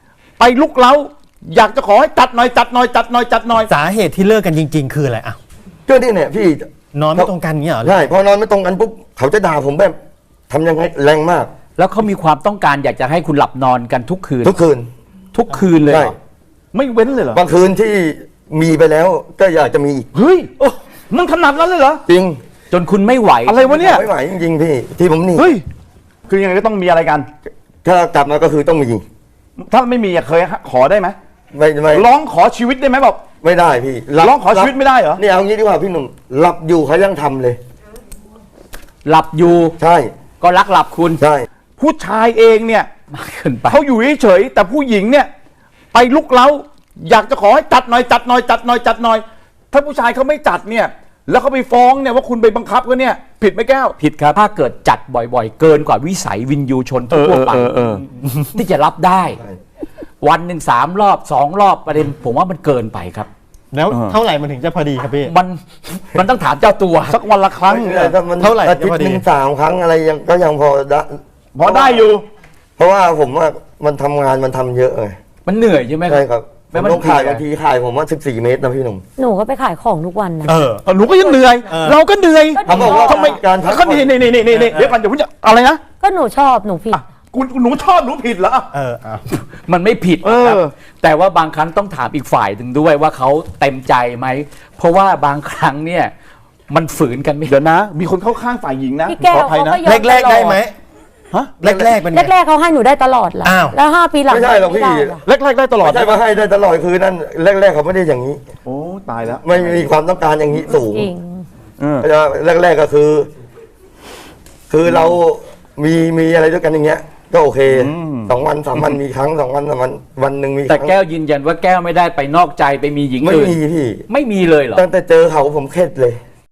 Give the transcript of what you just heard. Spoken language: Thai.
ไปลุกเล้า อยากจะขอให้จัดหน่อยจัดหน่อยจัดหน่อยจัดหน่อย สาเหตุที่เลิกกันจริง ๆ คืออะไรอะก็นี่เนี่ยพี่นอนไม่ตรงกันเงี้ยเหรอใช่พอนอนไม่ตรงกันปุ๊บเขาจะด่าผมแบบทำยังไงแรงมาก แล้วเขามีความต้องการอยากจะให้คุณหลับนอนกันทุกคืน ทุกคืน ทุกคืนเลยใช่เหรอไม่เว้นเลยเหรอบางคืนที่มีไปแล้วก็อยากจะมีอีกเฮ้ยโอ้มันขนาดนั้นเลยเหรอจริงจนคุณไม่ไหวอะไรวะเนี่ยไม่ไหวจริงๆพี่ ที่ผมหนี่เฮ้ยคือยังไงก็ต้องมีอะไรกัน ถ้ากลับมาก็คือต้องมีถ้าไม่มีอะเคยขอได้ไหมไม่ไม่ร้องขอชีวิตได้ไหมบอกไม่ได้พี่หลับร้องขอชีวิตไม่ได้เหรอเนี่ยเอางี้ดีกว่าพี่หนุ่มหลับอยู่เขายังทำเลย หลับอยู่ใช่ ก็รักหลับคุณ ใช่ ผู้ชายเองเนี่ยมากเกินไปเขาอยู่เฉยๆแต่ผู้หญิงเนี่ย ไปลุกเล้า อยากจะขอให้จัดหน่อยจัดหน่อยจัดหน่อยจัดหน่อย ถ้าผู้ชายเขาไม่จัดเนี่ย แล้วเขาไปฟ้องเนี่ยว่าคุณไปบังคับเขาเนี่ย ผิดไหมแก้ว ผิดครับ ถ้าเกิดจัดบ่อยๆ เกินกว่าวิสัยวินยูชนทั่วไปเออเออเออที่จะรับได้ วันหนึ่งสามรอบสองรอบประเด็นผมว่ามันเกินไปครับ แล้วเท่าไหร่มันถึงจะพอดีครับพี่มันมันต้องถามเจ้าตัว สักวันละครั้งไม่ได้ถ้ามันเท่าไหร่อาทิตพอย์ดีหนึ่งสามครั้งอะไรยังก็ยังพอได้พอได้อยู่ เพราะว่าผมว่ามันทำงานมันทำเยอะไงมันเหนื่อยใช่ไหมใช่ครับ ผแล้วมมันต้องขายเพลียบางทีขายผมว่าสิบสี่เมตรนะพี่หนุ่ม หนูก็ไปขายของทุกวันนะเออเออหนูก็ยังเหนื่อย เออ เราก็เหนื่อยเขาบอกว่าทำไมการพักผ่ก็อน นี่นี่นี่นี่นี่เดี๋ยวก่อนเดี๋ยวผมจะอะไรนะก็หนูชอบหนูผิดอะคุณหนูชอบหนูผิดเหรอ เออเอามันไม่ผิดเออนะครับแต่ว่าบางครั้งต้องถามอีกฝ่ายหนึ่งด้วยว่าเขาเต็มใจไหม เพราะว่าบางครั้งเนี่ยมันฝืนกันไม่เดี๋ยวนะ มีคนเข้าข้างฝ่ายหญิงนะพี่แก้วขออภัยนะ เขาก็ยอม แรกๆได้ไหม ฮะแรกๆเป็นไง แรกๆเขาให้หนูได้ตลอดแหละอ้าว แล้วห้าปีหลังไม่ใช่หรอกพี่ ด้ล่ะแรกๆได้ตลอดไม่ใช่ว่าให้ได้ตลอดคือนั่นแรก ๆ เขาไม่ได้อย่างนี้ โอ้ตายแล้วไม่มีความต้องการอย่างนี้สูงจริง เออเพราะว่าแรก ๆก็คือ คือเรามีมีอะไรด้วยกันอย่างเงี้ย ก็โอเคสองวันสามวันมีครั้งสองวันสามวันวันหนึ่งมีคแต่รั้งแก้วยืนยันว่าแก้วไม่ได้ไปนอกใจไปมีหญิงไม่อื่นมีพี่ ไม่มีเลยเหรอ ตั้งแต่เจอเขาผมเครียดเลย